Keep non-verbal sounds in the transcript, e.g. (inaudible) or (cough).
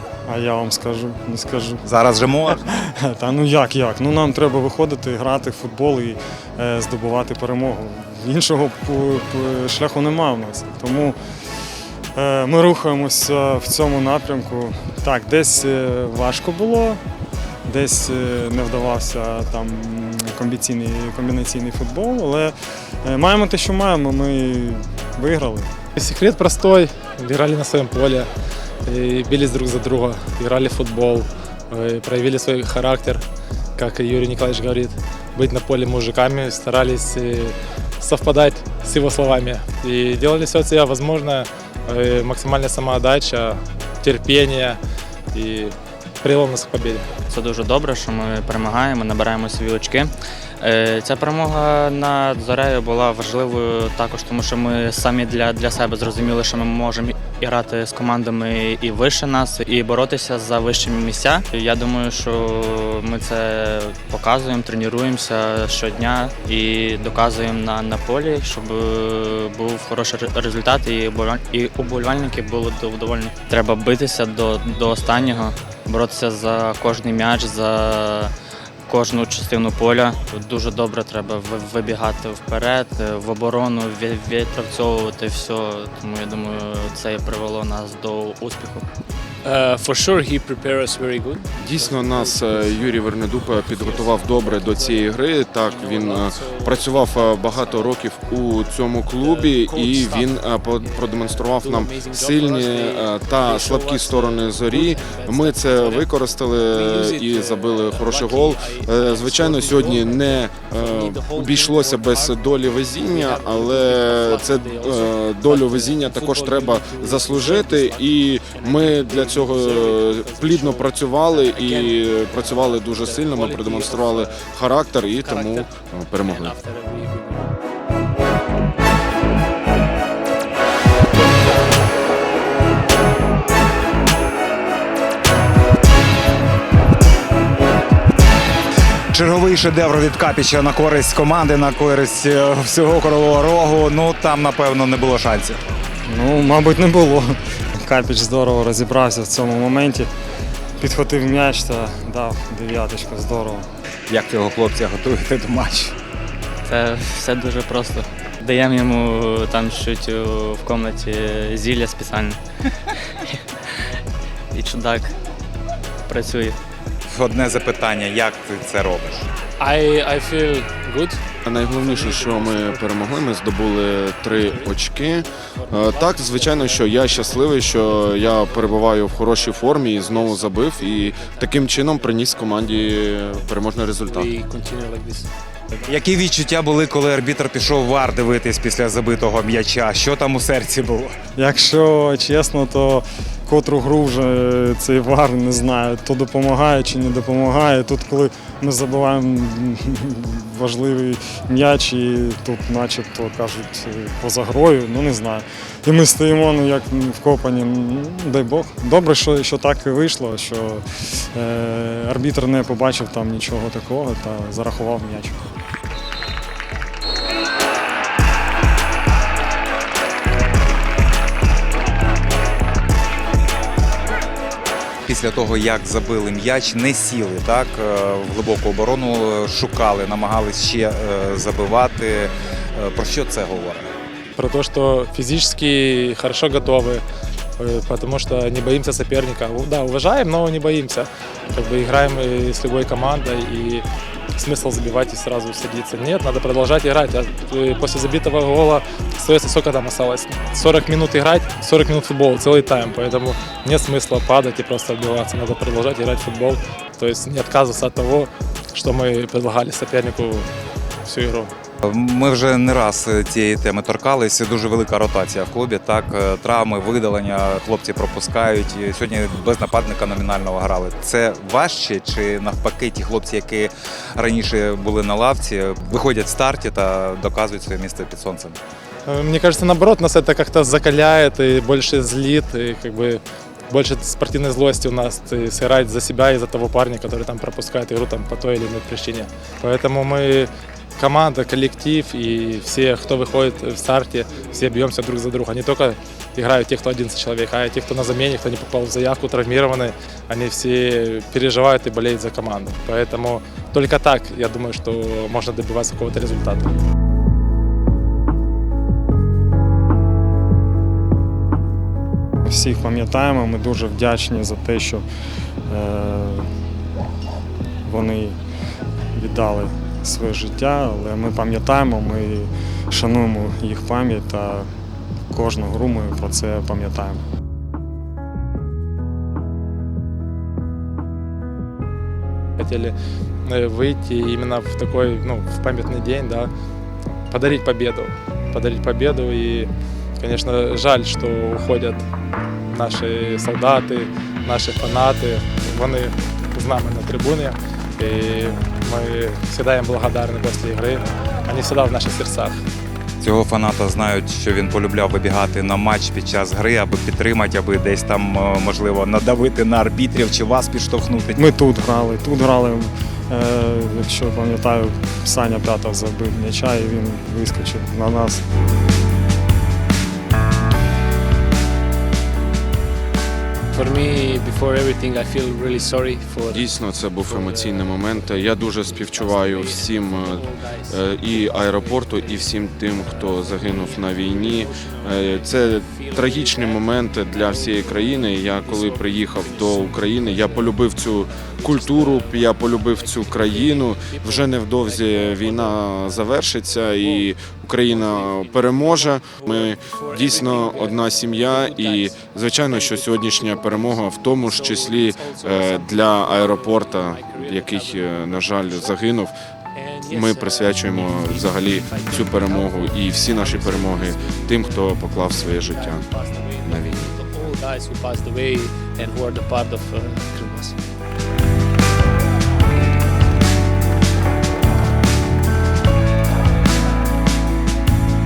А я вам скажу, не скажу. Зараз вже можна. (laughs) Та ну як, як? Ну нам треба виходити, грати в футбол і е, здобувати перемогу. Іншого шляху нема в нас. Тому е, ми рухаємося в цьому напрямку. Так, десь е, важко було, десь е, не вдавався там комбінаційний комбінаційний футбол, але маємо те, що маємо, ми виграли. Секрет простой. Играли на своем поле, бились друг за друга, играли в футбол, э, проявили свой характер, как Юрий Николаевич говорит, быть на поле мужиками, старались э, совпадать с его словами. И делали все от себя возможное, э, максимальная самоотдача, терпение и привело нас к победе. Це дуже добре, що ми перемагаємо, набираємо свої очки. Е, Ця перемога над Зорею була важливою також, тому що ми самі для, для себе зрозуміли, що ми можемо грати з командами і вище нас, і боротися за вищими місця. Я думаю, що ми це показуємо, тренуємося щодня і доказуємо на, на полі, щоб був хороший результат і і уболівальники були довольні. Треба битися до, до останнього, боротися за кожний м'яч, за кожну частину поля. Тут дуже добре треба ви- вибігати вперед, е, в оборону, відпрацьовувати все. Тому я думаю, це привело нас до успіху. Uh, for sure. Дійсно, нас е, Юрій Вернедуб е, підготував добре до цієї гри. Так він е, працював е, багато років у цьому клубі, і він продемонстрував нам сильні та слабкі сторони зорі. Ми це використали і забили хороший гол. Звичайно, сьогодні не обійшлося без долі везіння, але це долю везіння також треба заслужити. І ми для цього е, плідно працювали і працювали дуже сильно. Ми продемонстрували характер і тому е, перемогли. Черговий шедевр від Капіча на користь команди, на користь е, всього корового рогу. Ну там, напевно, не було шансів. Ну, мабуть, не було. Капіч здорово розібрався в цьому моменті. Підхватив м'яч та дав дев'яточку. Здорово. Як цього хлопця готуєте до матчу? Це все дуже просто. Даємо йому там чуть в кімнаті зілля спеціальне. І чудак працює. Одне запитання: як ти це робиш? I, I feel good. Найголовніше, що ми перемогли, ми здобули три очки. Е, Так, звичайно, що я щасливий, що я перебуваю в хорошій формі і знову забив, і таким чином приніс команді переможний результат. Які відчуття були, коли арбітр пішов вар дивитись після забитого м'яча? Що там у серці було? Якщо чесно, то котру гру вже цей вар не знаю, то допомагає чи не допомагає. Тут, коли ми забуваємо важливий м'яч, і тут, начебто, кажуть, поза грою, ну не знаю. І ми стоїмо, ну як вкопані, ну дай Бог. Добре, що, що так і вийшло, що е, арбітр не побачив там нічого такого та зарахував м'яч. після того, як забили м'яч, не сіли так е, в глибоку оборону, шукали, намагались ще е, забивати. Е, про що це говорить? Про те, що фізично хорошо готові, потому что не боимся соперника. Да, уважаем, но не боимся. Как бы играем с любой командой и смысл забивать и сразу садиться. Нет, надо продолжать играть. А, э, После забитого гола остается сколько там осталось? 40 минут играть, 40 минут футбол, целый тайм. Поэтому нет смысла падать и просто отбиваться. Надо продолжать играть в футбол. То есть не отказываться от того, что мы предлагали сопернику всю игру. Ми вже не раз е, цієї теми торкалися. Дуже велика ротація в клубі. Так, е, травми, видалення, хлопці пропускають. Сьогодні без нападника номінального грали. Це важче чи навпаки, ті хлопці, які раніше були на лавці, виходять в старті та доказують своє місце під сонцем. Е, мені кажется, наоборот, нас это как-то закаляет и больше злит, и как бы больше спортивной злости у нас и сыграть за себя и за того парня, который там пропускает игру там по той или иной причине. Поэтому мы команда, коллектив и все, кто выходит в старте, все бьемся друг за друга. Не только играют те, кто 11 человек, а и те, кто на замене, кто не попал в заявку, травмированы, они все переживают и болеют за команду. Поэтому только так, я думаю, что можно добиваться какого-то результата. Всіх пам'ятаємо, ми дуже вдячні за те, що е, вони віддали своє життя, але ми пам'ятаємо, ми шануємо їх пам'ять та кожну гру ми про це пам'ятаємо. Хотели э, выйти именно в такой ну, в памятный день, да, подарить победу. Подарить победу. И, конечно, жаль, что уходят наші солдати, наші фанати. Вони з нами на трибуні. Ми завжди їм благодарні після гри. Вони завжди в наших серцях. Цього фаната знають, що він полюбляв вибігати на матч під час гри, аби підтримати, аби десь там е, можливо надавити на арбітрів чи вас підштовхнути. Ми тут грали, тут грали. Е, якщо пам'ятаю, Саня П'ятов забив м'яча і він вискочив на нас. Дійсно, це був емоційний момент. Я дуже співчуваю всім е, е, і аеропорту, і всім тим, хто загинув на війні. Е, Це трагічний момент для всієї країни. Я коли приїхав до України, я полюбив цю культуру, я полюбив цю країну. Вже невдовзі війна завершиться і Україна переможе. Ми дійсно одна сім'я, і звичайно, що сьогоднішня перемога в тому ж числі е, для аеропорта, який, е, на жаль, загинув. Ми присвячуємо взагалі цю перемогу і всі наші перемоги тим, хто поклав своє життя на війні. guys who passed away and who are the part of uh, Krimos.